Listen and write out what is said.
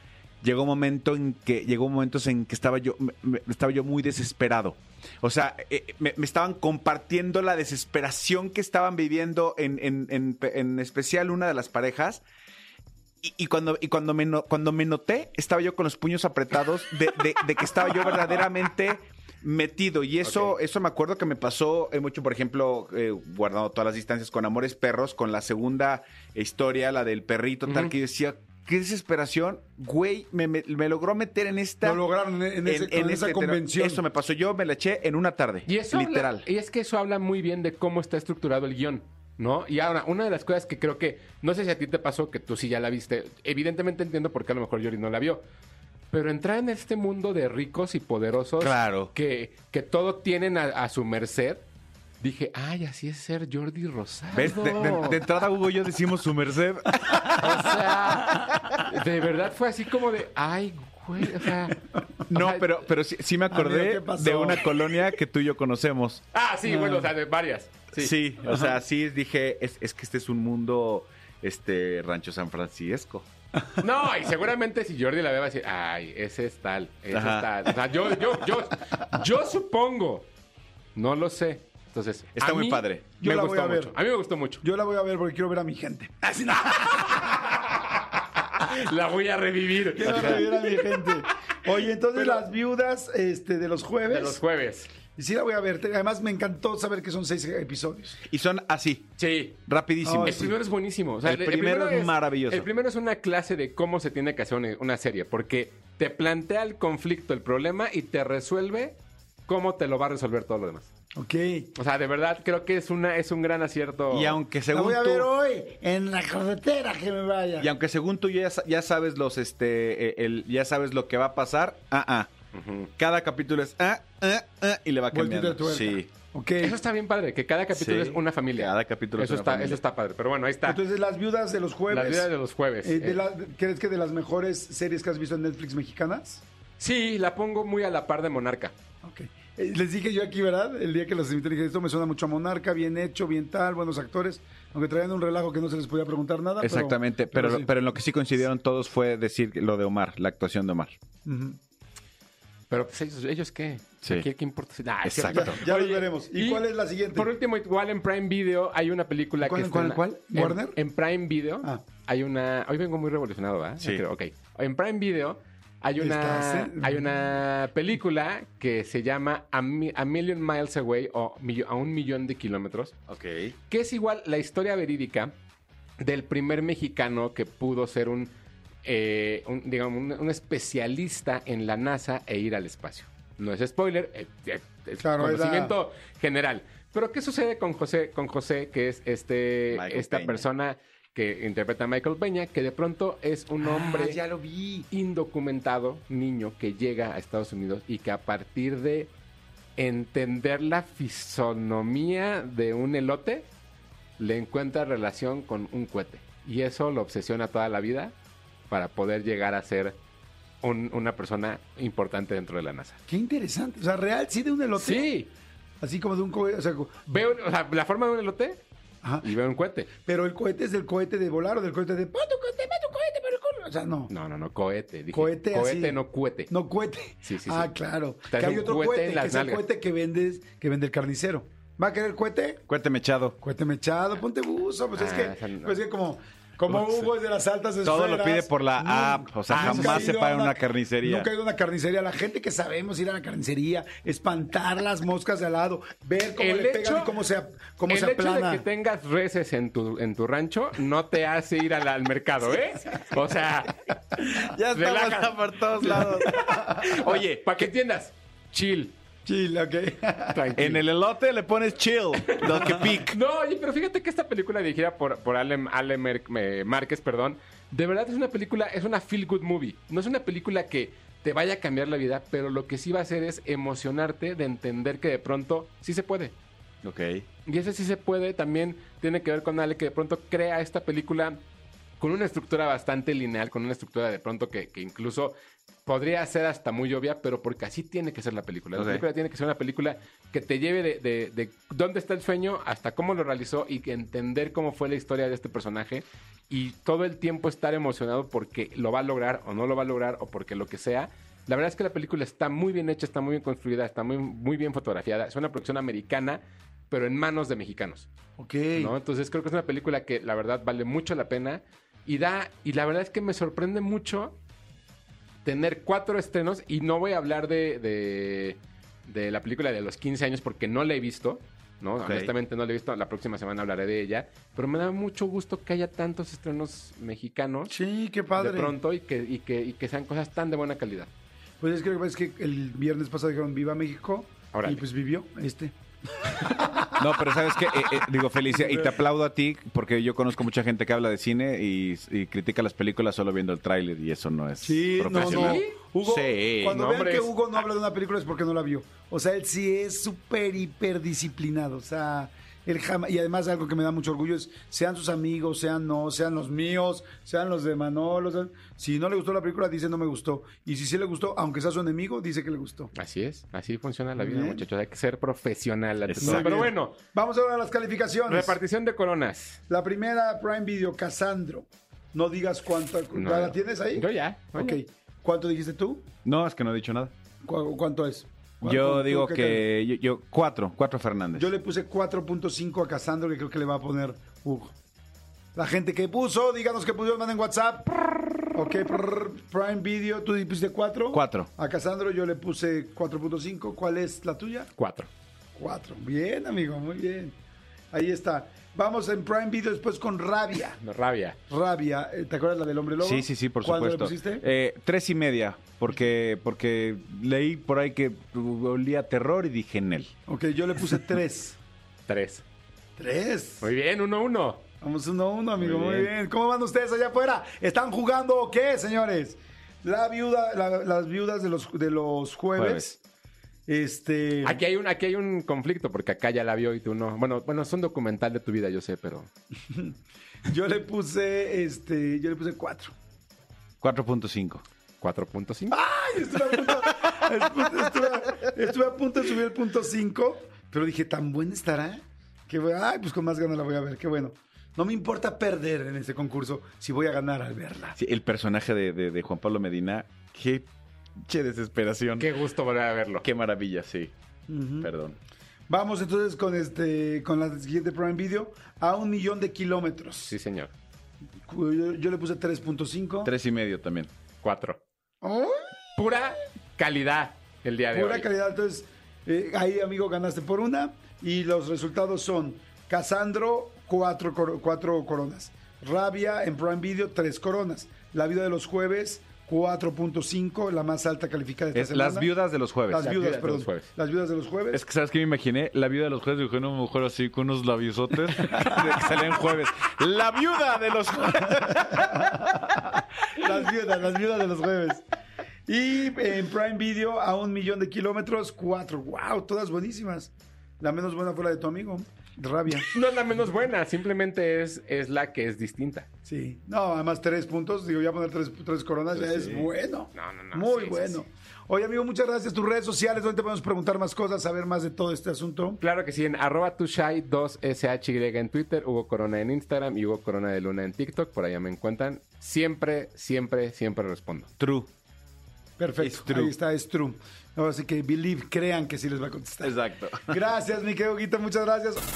Llegó un momento en que llegó momentos en que estaba yo me- me- estaba yo muy desesperado. O sea, eh, me, me estaban compartiendo la desesperación que estaban viviendo en, en- en- en especial una de las parejas. Y, y cuando, y cuando, me, no- cuando me noté, estaba yo con los puños apretados de, de- de que estaba yo verdaderamente metido. Y eso, eso me acuerdo que me pasó eh, mucho, por ejemplo, eh, guardando todas las distancias con Amores Perros, con la segunda historia, la del perrito, tal, Ujú. que yo decía, qué desesperación, güey, me, me- me logró meter en esta... Lo lograron en, en ese- en- en con esa este- convención. Eso me pasó, yo me la eché en una tarde. Y eso habla- literal. y es que eso habla muy bien de cómo está estructurado el guión, ¿no? Y ahora, una de las cosas que creo que, no sé si a ti te pasó, que tú sí ya la viste, evidentemente entiendo por qué a lo mejor Yori no la vio, pero entrar en este mundo de ricos y poderosos Claro. que, que todo tienen a, a su merced, dije, ay, así es ser Jordi Rosado. ¿Ves? De, de- de entrada, Hugo y yo decimos su merced. O sea, de verdad fue así como de, ay, güey, o sea... o No, sea, pero, pero sí, sí me acordé Amigo, ¿qué pasó? de una colonia que tú y yo conocemos. Ah, sí, bueno, o sea, de varias. Sí, o sea, sí dije, es, es que este es un mundo, este, Rancho San Francisco. No, y seguramente si Jordi la ve va a decir, ay, ese es tal, ese Ajá. es tal. O sea, yo, yo, yo, yo supongo. No lo sé. Entonces, Está a muy mí- padre. Yo me la gustó voy a ver. mucho. A mí me gustó mucho. Yo la voy a ver porque quiero ver a mi gente. Así no. La voy a revivir. Quiero ver a mi gente. Oye, entonces las viudas este, de los jueves. De los jueves. Sí la voy a ver. Te- Además me encantó saber que son seis episodios. Y son así, Sí. rapidísimo. Ay, El primero es buenísimo. O sea, El primero es maravilloso. El primero es una clase de cómo se tiene que hacer una- una serie, porque te plantea el conflicto, el problema y te resuelve cómo te lo va a resolver todo lo demás. Ok. O sea, de verdad creo que es una es un gran acierto. Y aunque La según voy a tú, ver hoy en la carretera que me vaya. y aunque según tú ya, sa- ya sabes los, este, eh, el, ya sabes lo que va a pasar, ah, ah. Cada capítulo es ah, ah, ah, y le va Vueltita de cambiando. tuerca. Sí. Ok. Eso está bien padre, que cada capítulo Sí. es una familia. Cada capítulo es eso una está, familia. Eso está padre. Pero bueno, ahí está. Entonces las viudas de los jueves. la vida de los jueves. Eh, de Eh, la- ¿Crees que de las mejores series que has visto en Netflix mexicanas? Sí, la pongo muy a la par de Monarca. Ok. Eh, Les dije yo aquí, ¿verdad? El día que los invité, les dije, esto me suena mucho a Monarca, bien hecho, bien tal, buenos actores, aunque traían un relajo que no se les podía preguntar nada. Ah, pero- Exactamente, pero, sí. pero, en lo que sí coincidieron todos fue decir lo de Omar, la actuación de Omar. Ujú. Pero pues ellos, ¿ellos qué? Sí. ¿Qué, qué importa? Nah, es Exacto. cierto. Ya lo veremos. ¿Y cuál es la siguiente? Por último, igual en Prime Video hay una película ¿Cuál, que cuál, está en- cuál? en- ¿Warner? En, Prime Video Ah. hay una... Hoy vengo muy revolucionado, ¿verdad? Sí. Creo, ok. En Prime Video hay Estás, una, eh. hay una película que se llama A, Mi- A Million Miles Away o Millo- A Un Millón de Kilómetros. Ok. que es igual la historia verídica del primer mexicano que pudo ser un, eh, un, digamos, un, un especialista en la NASA e ir al espacio. No es spoiler, eh, eh, es Claro, es la- conocimiento general. Pero ¿qué sucede con José, con José que es este, Michael esta Peña. persona que interpreta a Michael Peña, que de pronto es un Ah, hombre Ah, lo vi. indocumentado niño que llega a Estados Unidos y que a partir de entender la fisonomía de un elote, le encuentra relación con un cohete. Y eso lo obsesiona toda la vida para poder llegar a ser un- una persona importante dentro de la NASA. Qué interesante. O sea, real, sí de un elote. Sí, Así como de un cohete. o sea, co- veo o sea, la forma de un elote ajá. y veo un cohete. Pero el cohete es del cohete de volar o del cohete de. ¡Pon tu cohete, pon tu cohete, por el culo! O sea, no. No, No, no, no, cohete. Dije, Cohete así. no cohete. cohete. Sí, sí, sí. Ah, claro. Traes que hay un otro cohete cohete, en que las es el nalgas. cohete que vendes, que vende el carnicero. ¿Va a querer cohete? Cuénteme, Chado. Cohete mechado, ponte buzo. Pues es Ah, que, esa no. pues es que como Como Hugo es de las altas esferas. Todo lo pide por la app, o sea, nunca jamás he se ido para a en una carnicería. Nunca he ido a una carnicería. La gente que sabemos ir a la carnicería, espantar las moscas de al lado, ver cómo El le pegan hecho- y cómo se, cómo el se hecho aplana. de que tengas reses en tu, en tu rancho no te hace ir al, al mercado, ¿eh? O sea, Ya Relaja. estamos por todos lados. Oye, para que entiendas, chill. Chile, ok. Tranquilo. en el elote le pones chill, lo que pic. No, oye, pero fíjate que esta película dirigida por, por Ale, Ale Mer- eh, Márquez, perdón, de verdad es una película, es una feel good movie. No es una película que te vaya a cambiar la vida, pero lo que sí va a hacer es emocionarte de entender que de pronto sí se puede. Ok. Y ese sí se puede también tiene que ver con Ale, que de pronto crea esta película con una estructura bastante lineal, con una estructura de pronto que, que incluso podría ser hasta muy obvia, pero porque así tiene que ser la película. La Ok. película tiene que ser una película que te lleve de, de- de dónde está el sueño hasta cómo lo realizó y que entender cómo fue la historia de este personaje y todo el tiempo estar emocionado porque lo va a lograr o no lo va a lograr o porque lo que sea. La verdad es que la película está muy bien hecha, está muy bien construida, está muy, muy bien fotografiada. Es una producción americana, pero en manos de mexicanos. Ok. ¿no? Entonces creo que es una película que la verdad vale mucho la pena y da y la verdad es que me sorprende mucho tener cuatro estrenos y no voy a hablar de de, de la película de los 15 años porque no la he visto. No, Ok. honestamente no la he visto, la próxima semana hablaré de ella, pero me da mucho gusto que haya tantos estrenos mexicanos Sí, qué de padre. pronto y que, y, que, y que sean cosas tan de buena calidad. Pues es que, es que el viernes pasado dijeron Viva México. Órale. Y pues vivió este. No, pero sabes que, eh, digo, Felicia, y te aplaudo a ti porque yo conozco mucha gente que habla de cine y, y critica las películas solo viendo el tráiler y eso no es Sí, no, no. profesional. Hugo, Sí, cuando no, vean hombre, que es- Hugo no habla de una película es porque no la vio. O sea, él sí es súper, hiper disciplinado. O sea, él jamás. Y además, algo que me da mucho orgullo es: sean sus amigos, sean no, sean los míos, sean los de Manolo. sean- Si no le gustó la película, dice no me gustó. Y si sí le gustó, aunque sea su enemigo, dice que le gustó. Así es, así funciona la Muy vida, bien. muchachos. Hay que ser profesional. ante todo. Exacto. Pero Muy bien. bueno, Vamos ahora a las calificaciones. repartición de coronas. La primera, Prime Video, Casandro. No digas cuánto. No, ¿La no. tienes ahí? Yo ya. yo Ok. ya. ¿Cuánto dijiste tú? No, es que no he dicho nada. ¿Cu- ¿Cuánto es? ¿Cuánto- Yo tú digo qué que yo, yo- cuatro, cuatro Fernández. Yo le puse 4.5 a Casandro, que creo que le va a poner Hugo. La gente que puso, díganos que puso, manden WhatsApp. Ok, prr, Prime Video, tú pusiste 4. Cuatro. A Casandro yo le puse 4.5. ¿Cuál es la tuya? Cuatro. 4. Bien, amigo, muy bien. Ahí está. Vamos en Prime Video después con Rabia. No, Rabia. Rabia, eh, ¿te acuerdas la del hombre lobo? Sí, sí, sí, por supuesto. ¿Cuánto le pusiste? Eh, tres y media, porque, porque leí por ahí que olía a terror y dije en él. Ok, yo le puse 3. Tres. 3. Muy bien, uno, uno. Vamos uno a uno, amigo. Muy Muy bien. bien. ¿Cómo van ustedes allá afuera? ¿Están jugando o qué, señores? La viuda, la- las viudas de los, de los jueves. Este. Aquí hay un, aquí hay un conflicto, porque acá ya la vio y tú no. Bueno, bueno, es un documental de tu vida, yo sé, pero. Yo le puse. Este. Yo le puse cuatro. 4.5. 4.5. Ay, estuve a punto, estuve- estuve- estuve a punto de subir el punto cinco. Pero dije, tan buena estará. Que voy- ay, pues con más ganas la voy a ver. Qué bueno. No me importa perder en este concurso si voy a ganar al verla. Sí, el personaje de, de- de Juan Pablo Medina, qué che desesperación. Qué gusto volver a verlo. Qué maravilla, sí. Ujú. Perdón. Vamos entonces con este con la siguiente Prime Video a un millón de kilómetros. Sí, señor. Yo, yo le puse 3.5. Tres y medio también. Cuatro. ¡Ay! Pura calidad el día de Oh. Pura hoy. calidad. Entonces, eh, ahí, amigo, ganaste por una. Y los resultados son Casandro, cuatro, cor- cuatro coronas. Rabia en Prime Video, tres coronas. La vida de los jueves, 4.5, la más alta calificada de esta Es Las semana. viudas de los jueves. Las Las viudas, viudas de perdón. los jueves. Las viudas de los jueves. Es que, ¿sabes qué me imaginé? La viuda de los jueves, dije, una mujer así con unos labiosotes. que salían jueves. ¡La viuda de los jueves! Las viudas, las viudas de los jueves. Y eh, en Prime Video a un millón de kilómetros, cuatro. ¡Wow! Todas buenísimas. La menos buena fue la de tu amigo. Rabia. No es la menos buena, simplemente es, es la que es distinta. Sí. No, además tres puntos. Digo, ya poner tres, tres coronas ya es bueno. No, no, no, Muy sí, sí, bueno. Oye, amigo, muchas gracias. Tus redes sociales, donde te podemos preguntar más cosas, saber más de todo este asunto. Claro que sí, en arroba tushai 2SHY en Twitter, Hugo Corona en Instagram y Hugo Corona de Luna en TikTok, por allá me encuentran. Siempre, siempre, siempre respondo. True. Perfecto. It's true. Ahí está, es true. Así que believe, crean que sí les va a contestar. Exacto. Gracias, mi querido Guita, muchas gracias.